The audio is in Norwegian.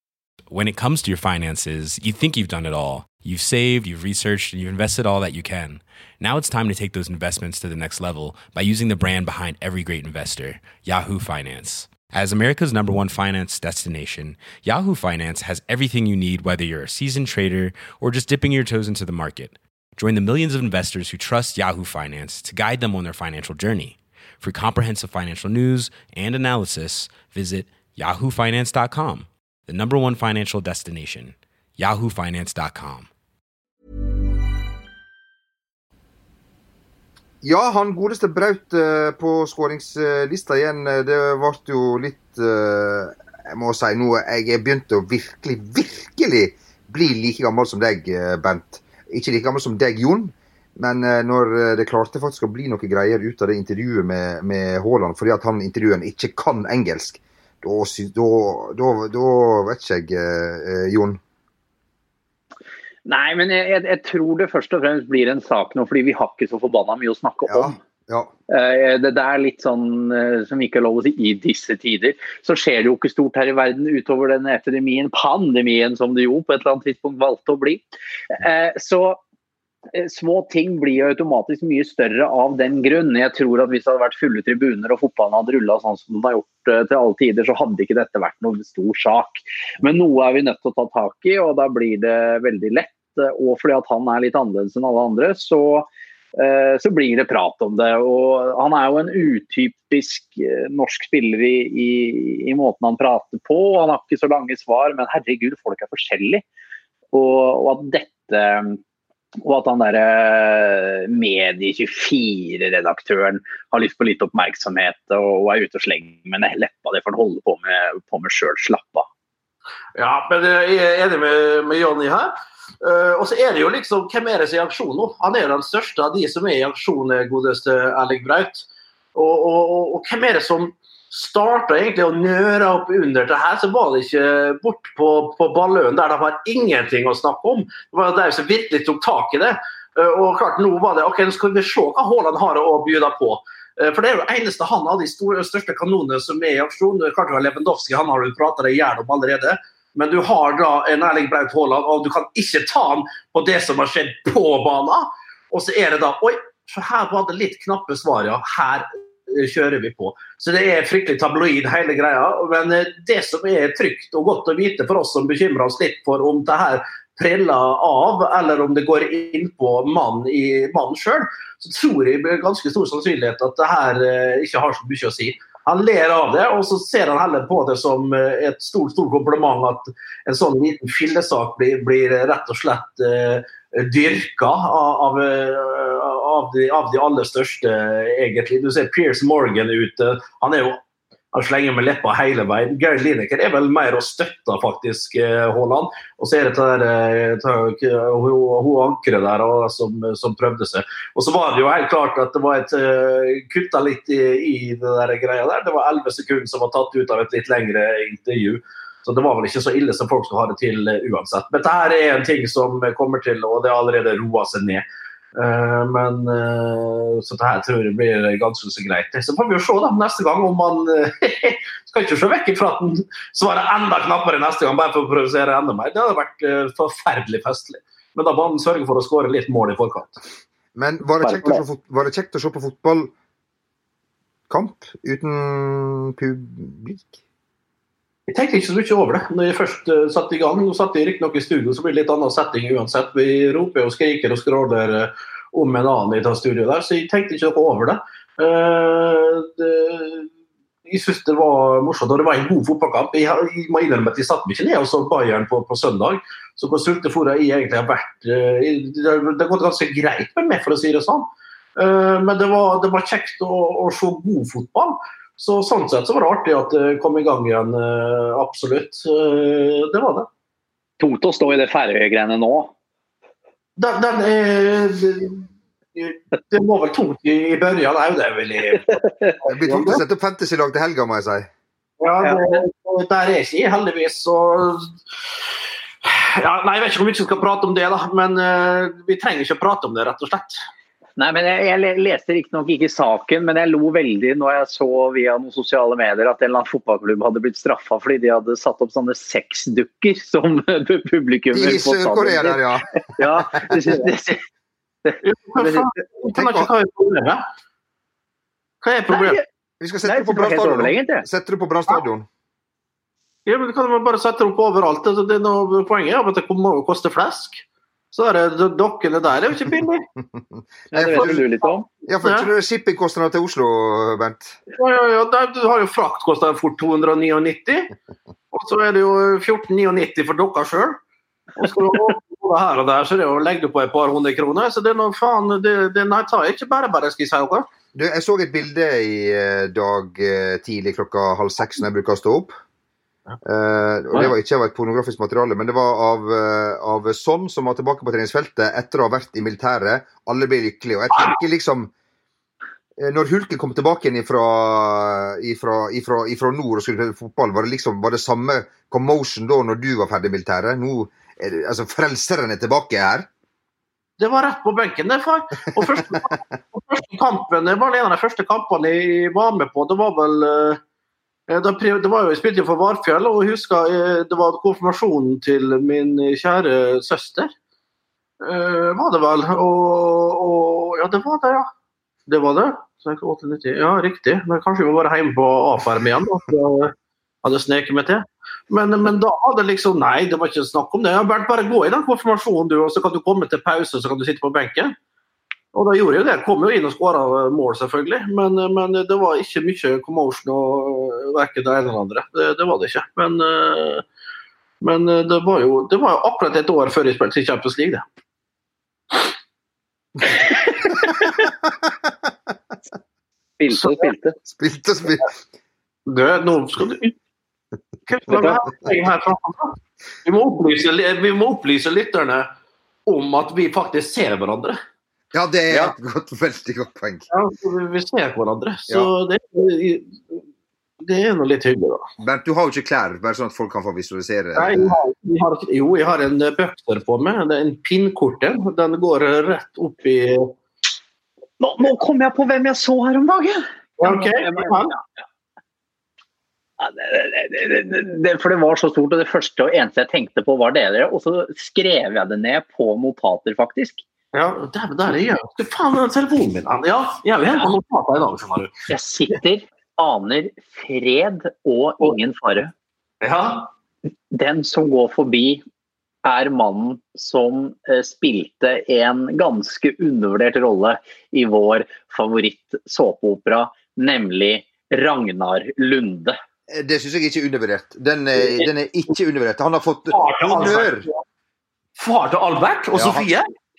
when it comes to your finances, you think you've done it all. You've saved, you've researched, and you've invested all that you can. Now it's time to take those investments to the next level by using the brand behind every great investor, Yahoo Finance. As America's number one finance destination, Yahoo Finance has everything you need, whether you're a seasoned trader or just dipping your toes into the market. Join the millions of investors who trust Yahoo Finance to guide them on their financial journey. For comprehensive financial news and analysis, visit yahoofinance.com, the number one financial destination, yahoofinance.com. Ja, han godeste Braut eh, på skåringslista igjen. eh, Det ble jo litt eh, Jeg må si nå jeg er begynt å virkelig, virkelig bli like gammel som deg, Bent. Ikke like gammel som deg, Jon. Men når det klarte faktisk å bli noe greier ut av det intervjuet med, med Haaland fordi at han intervjueren ikke kan engelsk, da, vet ikke jeg, eh, Jon. Nei, men jeg, jeg, jeg tror det først og fremst blir en sak nå, fordi vi har ikke så forbanna mye å snakke Ja, om. ja. Eh, Det, det er litt sånn eh, som ikke er lov å si i disse tider. Så skjer det jo ikke stort her i verden utover den epidemien, pandemien, som det jo på et eller annet tidspunkt valgte å bli. Eh, Så små ting blir automatisk mye større av den grunn. Jeg tror at hvis det hadde vært fulle tribuner og fotballen hadde rulla sånn som den har gjort eh, til alle tider, så hadde ikke dette vært noen stor sak. Men noe er vi nødt til å ta tak i, og da blir det veldig lett. eh, Og fordi at han er litt annerledes enn alle andre, så eh, så blir det prat om det. og Han er jo en utypisk eh, norsk spiller i, i, i måten han prater på. Han har ikke så lange svar, men herregud, folk er forskjellige. Og, og at dette og at han derre Medie24-redaktøren har lyst på litt oppmerksomhet og, er ute og slenger med leppa. Det for han holde på med, på med sjøl. Slapp av. Ja, men jeg er enig med, med Jonny her. Uh, og så er det jo liksom, Hvem er det som er i aksjon nå? Han er jo den største av de som er i aksjon, eh, godeste Erling Braut. Og, og, og, og hvem er det som starta egentlig å nøre opp under det her? Så var det ikke bort på, på Balløen, der de har ingenting å snakke om. Det var de som virkelig tok tak i det. Eh, og klart, nå var det, ok, nå skal vi se hva Haaland har å by på. Eh, For det er jo det eneste han av de store, største kanonene som er i aksjon. Klart det var Lewandowski, han har du prata deg i hjel om allerede. Men du har da en Erling Braut Haaland, og du kan ikke ta han på det som har skjedd på banen. Og så er det da Oi, for her var det litt knappe svar, ja. Her kjører vi på. Så det er fryktelig tabloid hele greia. Men eh, det som er trygt og godt å vite for oss som bekymrer oss litt for om det her preller av, eller om det går inn på mannen i mannen sjøl, så tror jeg med ganske stor sannsynlighet at det her eh, ikke har så mye å si. Han ler av det, og så ser han heller på det som eh, et stort stort kompliment at en sånn liten fillesak blir, blir rett og slett uh, dyrka av, av, av, de, av de aller største, egentlig. Du ser Piers Morgan ute. Han er jo han slenger med leppa hele veien. Gary Lineker er vel mer å støtte faktisk eh, Haaland. Og så er det der, eh, hun, hun ankeret der som, som, prøvde seg. Og så var det jo helt klart at det var et uh, kutta litt i, i det der greia der. Det var elleve sekunder som var tatt ut av et litt lengre intervju. Så det var vel ikke så ille som folk skulle ha det til uansett. Men dette er en ting som kommer til, og det har allerede roa seg ned. Uh, men uh, Så det her tror jeg blir ganske så greit. Så får vi jo se da neste gang om man uh, Skal ikke se vekk fra at han svarer enda knappere neste gang, bare for å provosere enda mer. Det hadde vært forferdelig festlig. Men da må man sørge for å skåre litt mål i forkant. Men var det se, var det kjekt å se på fotballkamp uten publik? Jeg tenkte ikke så mye over det når jeg først uh, satte i gang. Nå satt jeg riktignok i studio, så blir det litt annen setting uansett. Vi roper og skriker og skråler uh, om en annen i det studioet der, så jeg tenkte ikke noe over det. Uh, det jeg syns det var morsomt, og det var en god fotballkamp. Jeg, jeg må innrømme at jeg satte meg ikke ned og så Bayern på, på søndag. Så hvor sultefor jeg egentlig har vært Det har gått ganske greit med meg, for å si det sånn. Men det var, det var kjekt å, å se god fotball. Så Sånn sett så var det artig at det kom i gang igjen, eh, absolutt. Eh, det var det. Tungt å stå i det Færøy-greiene nå? Den, den er, det var vel tungt i, i børjan òg, det vil jeg Det blir tungt å sette opp fantasy-lag til helga, må jeg si. Ja, det, der er ikke jeg heldigvis, så ja, Nei, Jeg vet ikke hvor mye vi skal prate om det, da, men uh, vi trenger ikke å prate om det, rett og slett. Nei, men Jeg, jeg leste riktignok ikke saken, men jeg lo veldig når jeg så via noen sosiale medier at en eller annen fotballklubb hadde blitt straffa fordi de hadde satt opp sånne sexdukker som publikum I Sør-Korea ja. ja det, det, det, Hva er problemet? Hva er problemet? Vi skal sette det på Brann stadion. Sette det på Brann stadion. Ja, men kan man bare sette det opp overalt. Det er noe Poenget er at det må koste flesk. Så er det dokkene der er jo ikke billig. det vet du litt om. Ja, for ikke ja. shippingkostnader til Oslo, Bernt? Ja, ja, ja. Du har jo fraktkostnader fort 299. Og så er det jo 1499 for dere sjøl. Og skal du over her og der, så er det legger du på et par hundre kroner. Så det er noe faen det, det Nei, ta ikke bare bare, skal jeg si dere. Du, jeg så et bilde i eh, dag eh, tidlig klokka halv seks når jeg bruker å stå opp. Uh, og Det var ikke av et pornografisk materiale, men det var av, uh, av Son som var tilbake på treningsfeltet etter å ha vært i militæret. Alle ble lykkelige. Og jeg tenker liksom uh, Når Hulken kom tilbake igjen ifra, ifra, ifra, ifra nord og skulle spille fotball, var det liksom var det samme commotion da når du var ferdig i militæret? Nå altså Frelseren er tilbake her? Det var rett på benken, det, far. Og første, og første kampen, det var en av de første kampene jeg var med på. Det var vel Eh, det var jo, Jeg spilte for Varfjell, og jeg husker eh, det var konfirmasjonen til min kjære søster. Eh, var det vel. Og, og, Ja, det var det, ja. Det var det. 98, ja, riktig. Men kanskje vi må være hjemme på A-perm igjen. Da, hadde sneket meg til. Men, men, da hadde liksom Nei, det var ikke snakk om det. Bernt, bare gå i den konfirmasjonen, du, og så kan du komme til pause, og så kan du sitte på benken. Og da gjorde jeg det. Kom jo inn og skåra mål, selvfølgelig. Men, men, det var ikke mye commotion og verken det ene eller andre. Det, det, var det ikke. Men, eh, men det, var jo, det var jo akkurat et år før jeg spilte i Champions League, det. spilte og spilte. Spilte og spilte. Du, nå skal du vi må, opplyse, vi må opplyse lytterne om at vi faktisk ser hverandre. Ja, det er ja. et godt, veldig godt poeng. Ja, Vi ser hverandre, så ja. det, det, er noe litt hyggelig, da. Bernt, du har jo ikke klær, bare sånn at folk kan få visualisere? Nei, jeg har, jeg har, jo, jeg har en bøkser på meg. Det er en pinnkorte. Den går rett opp i Nå, nå kom jeg på hvem jeg så her om dagen! Ja, ok. Ja, det, det, for det var så stort, og det første og eneste jeg tenkte på, var dere. Og så skrev jeg det ned på notater, faktisk. Ja, der, der er jeg. Hva faen er telefonen min? Ja, jeg er jo helt notater i dag, skjønner du. Jeg sitter, aner fred og ingen fare. Ja. Den som går forbi, er mannen som uh, spilte en ganske undervurdert rolle i vår favoritt-såpeopera, nemlig Ragnar Lunde. Eh, det syns jeg ikke er undervurdert. Den, den, er ikke undervurdert. Han har fått honnør. Far til Albert og Sofie?